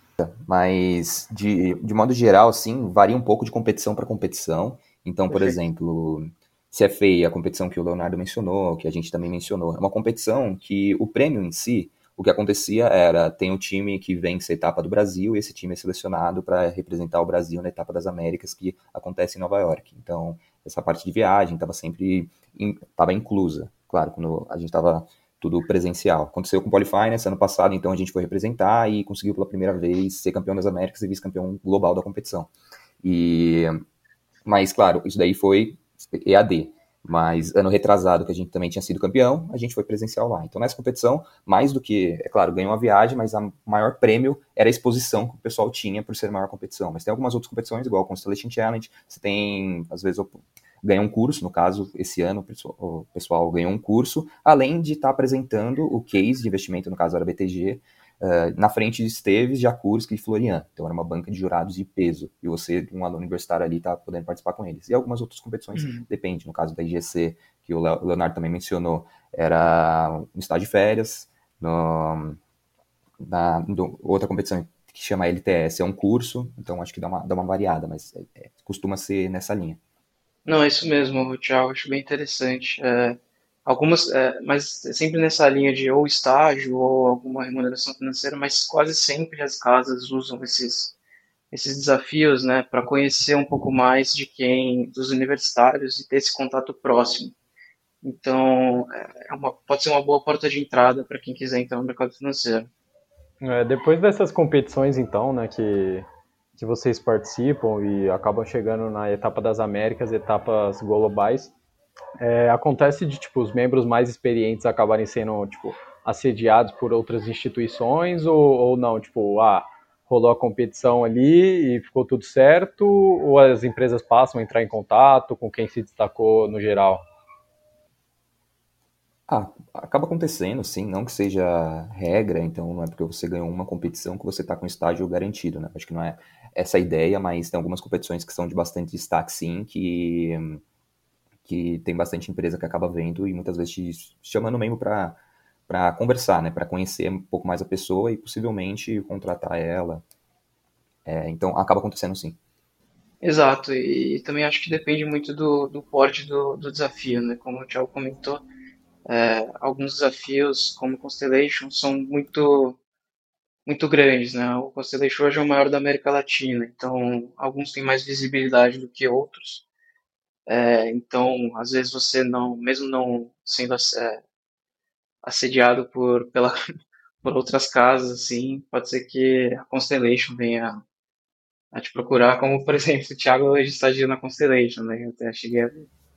Mas, de, de modo geral, sim, varia um pouco de competição para competição. Então, por Perfeito. exemplo, CFA, a competição que o Leonardo mencionou, que a gente também mencionou, é uma competição que o prêmio em si, o que acontecia era, tem um time que vence a etapa do Brasil e esse time é selecionado para representar o Brasil na etapa das Américas que acontece em Nova York. Então, essa parte de viagem estava sempre estava inclusa, claro, quando a gente estava tudo presencial. Aconteceu com o Qualifinance ano passado, então a gente foi representar e conseguiu pela primeira vez ser campeão das Américas e vice-campeão global da competição. E mas claro, isso daí foi EAD. Mas ano retrasado, que a gente também tinha sido campeão, a gente foi presencial lá. Então nessa competição, mais do que, é claro, ganhou uma viagem, mas a maior prêmio era a exposição que o pessoal tinha por ser a maior competição. Mas tem algumas outras competições, igual a Constellation Challenge, você tem, às vezes, ganha um curso, no caso, esse ano o pessoal ganhou um curso, além de estar tá apresentando o case de investimento, no caso era BTG, Uh, na frente de Esteves, Jakurski e Florian. Então era uma banca de jurados de peso. E você, um aluno universitário ali, tá podendo participar com eles. E algumas outras competições, uhum. depende. No caso da IGC, que o Leonardo também mencionou, era um estágio de férias. No, na, no, outra competição que chama LTS é um curso, então acho que dá uma, dá uma variada, mas é, é, costuma ser nessa linha. Não, é isso mesmo, Thiago, acho bem interessante. É, algumas, é, mas sempre nessa linha de ou estágio ou alguma remuneração financeira, mas quase sempre as casas usam esses esses desafios, né, para conhecer um pouco mais de quem, dos universitários e ter esse contato próximo. Então, é uma, pode ser uma boa porta de entrada para quem quiser entrar no mercado financeiro. É, depois dessas competições, então, né, que, que vocês participam e acabam chegando na etapa das Américas, etapas globais, é, acontece de tipo os membros mais experientes acabarem sendo tipo assediados por outras instituições ou, ou não? Tipo ah rolou a competição ali e ficou tudo certo ou as empresas passam a entrar em contato com quem se destacou no geral? Ah, acaba acontecendo, sim, não que seja regra, então não é porque você ganhou uma competição que você está com estágio garantido, né? Acho que não é essa a ideia, mas tem algumas competições que são de bastante destaque, sim, que que tem bastante empresa que acaba vendo e muitas vezes te chamando mesmo para para conversar, né, para conhecer um pouco mais a pessoa e possivelmente contratar ela. É, então acaba acontecendo sim. Exato, e também acho que depende muito do, do porte do, do desafio, né? Como o Thiago comentou, é, alguns desafios, como Constellation, são muito muito grandes, né? O Constellation hoje é o maior da América Latina, então alguns têm mais visibilidade do que outros. É, então, às vezes você não, mesmo não sendo é, assediado por, pela, por outras casas, assim, pode ser que a Constellation venha a te procurar, como, por exemplo, o Thiago hoje estagia na Constellation, né? Eu até cheguei a.